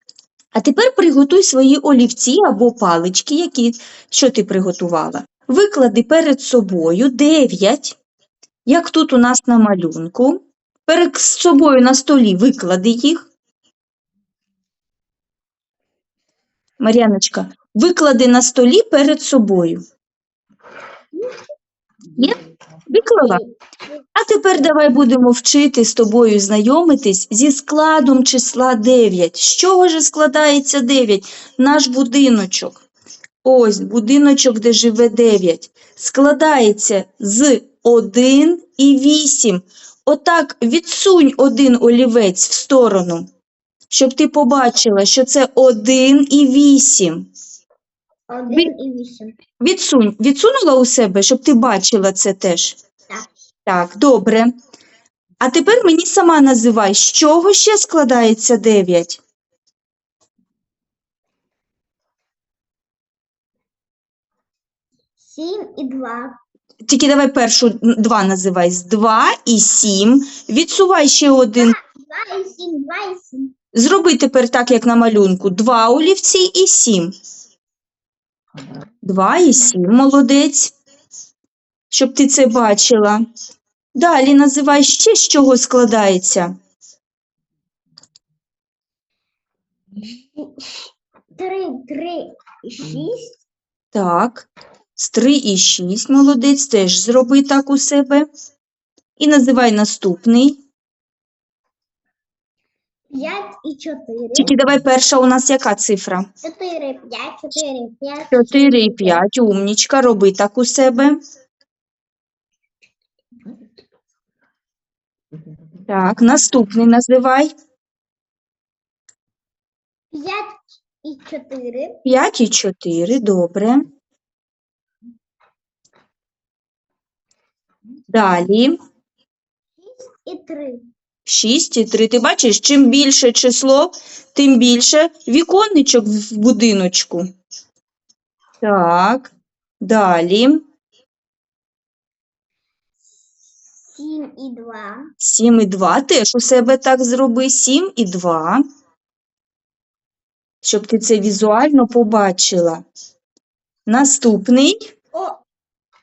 А тепер приготуй свої олівці або палички, які що ти приготувала. Виклади перед собою дев'ять, як тут у нас на малюнку. Перед собою на столі виклади їх. Мар'яночка, виклади на столі перед собою. Є? Виклала? А тепер давай будемо вчити з тобою знайомитись зі складом числа 9. З чого ж складається 9? Наш будиночок. Ось будиночок, де живе 9. Складається з 1 і 8. Отак відсунь один олівець в сторону, щоб ти побачила, що це 1 і 8. Один і вісім. Відсунь, відсунула у себе, щоб ти бачила це теж? Так. Так, добре. А тепер мені сама називай, з чого ще складається 9? Сім і два. Тільки давай першу два називай. З 2 і 7. Відсувай ще один. Два і сім, два і сім. Зроби тепер так, як на малюнку. 2 олівці і 7. 2 і 7, молодець. Щоб ти це бачила. Далі називай ще, з чого складається. Три, три і шість. Так, з 3 і 6, молодець, теж зроби так у себе. І називай наступний. П'ять і чотири. Тільки давай перша у нас яка цифра? Чотири, п'ять, чотири, п'ять. 4 і 5, умнічка, роби так у себе. Так, наступний називай. П'ять і чотири. 5 і 4, добре. Далі. І три. 6 і 3. Ти бачиш, чим більше число, тим більше віконечок в будиночку. Так, далі. Сім і два. 7 і 2 теж у себе так зроби. 7 і 2. Щоб ти це візуально побачила. Наступний. О,